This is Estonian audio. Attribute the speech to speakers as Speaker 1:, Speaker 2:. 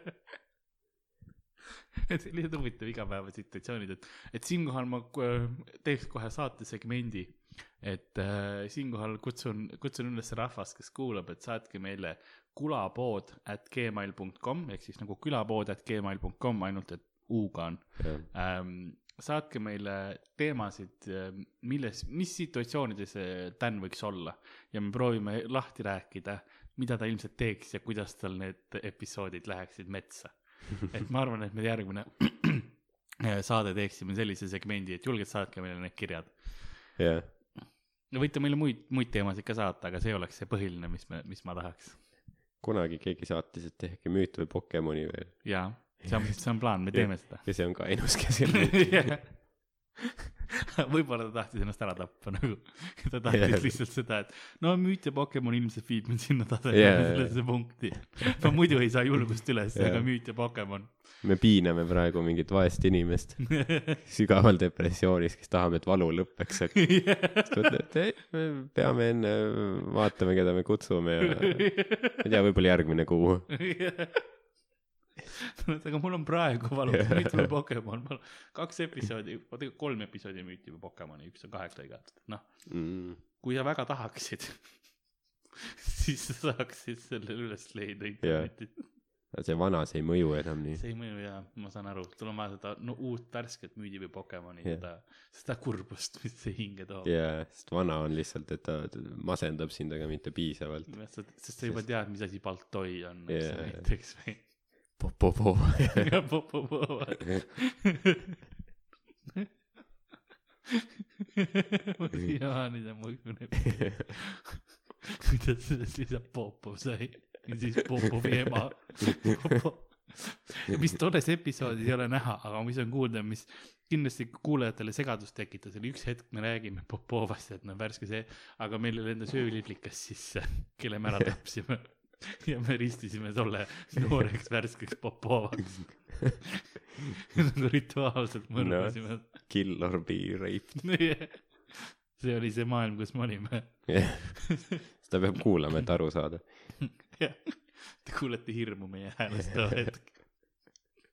Speaker 1: et see on lihtsalt huvitav igapäevasituatsioonid, et, et siinkohal ma äh, teeks kohe saatesegmendi, et äh, siinkohal kutsun, kutsun üles rahvast, kes kuulab, et saatke meile kulapood at gmail.com ehk siis nagu külapood at gmail.com, ainult et U-ga on ähm,. saatke meile teemasid, milles, mis situatsioonides Dan võiks olla ja me proovime lahti rääkida, mida ta ilmselt teeks ja kuidas tal need episoodid läheksid metsa. et ma arvan, et me järgmine saade teeksime sellise segmendi, et julgelt saatke meile need kirjad.
Speaker 2: jah,
Speaker 1: võite meile muid, muid teemasid ka saata, aga see oleks see põhiline, mis me, mis ma tahaks.
Speaker 2: kunagi keegi saatis, et tehke müüt või Pokemoni veel
Speaker 1: jaa, see on, see on plaan, me teeme seda.
Speaker 2: ja see on ka ainus, kes ei
Speaker 1: võib-olla ta tahtis ennast ära tappa nagu, ta tahtis yeah. lihtsalt seda, et no müüt ja Pokemon ilmselt viib mind sinna tasemele yeah, sellesse punkti. ma muidu ei saa julgust üles yeah., aga müüt ja Pokemon,
Speaker 2: me piiname praegu mingit vaest inimest sügaval depressioonis, kes tahab, et valu lõpeks, aga siis ütleb, et ei, me peame enne vaatama, keda me kutsume ja ma ei tea, võib-olla järgmine kuu.
Speaker 1: aga mul on praegu valus, mul Pokemon, mul kaks episoodi, tegelikult kolm episoodi müüti juba Pokemoni, üks on kaheks lõigatud, noh,
Speaker 2: Mm.
Speaker 1: kui sa väga tahaksid, siis sa saaksid selle üles leida internetis.
Speaker 2: See vana, see ei mõju enam nii.
Speaker 1: see ei mõju ja ma saan aru, sul on vaja seda no uut värsket müüdi või Pokemoni
Speaker 2: Jah.
Speaker 1: seda, seda kurbust, mis see hinge toob.
Speaker 2: jaa, sest vana on lihtsalt, et ta masendab sind, aga mitte piisavalt.
Speaker 1: sest sa juba tead, mis asi Baltoi on, eks
Speaker 2: Jaa.
Speaker 1: ju, näiteks või.
Speaker 2: Popopo.
Speaker 1: ja Popopo. ma siiamaani ei mõelnud, kuidas sellest lihtsalt Popov sai ja siis Popovi ema. mis tolles episoodis ei ole näha, aga mis on kuulda, mis kindlasti kuulajatele segadust tekitas, oli üks hetk, me räägime Popovast, et noh, värske see, aga meil ei lendas ööliblikas sisse, kelle me ära tapsime. ja me ristisime tolle nooreks värskeks Popovaks. nagu rituaalselt mõrvasime no..
Speaker 2: Kill or be raped.
Speaker 1: see oli see maailm, kus me olime.
Speaker 2: Seda peab kuulama, et aru saada.
Speaker 1: jah, te kuulete hirmu meie häälest too hetk.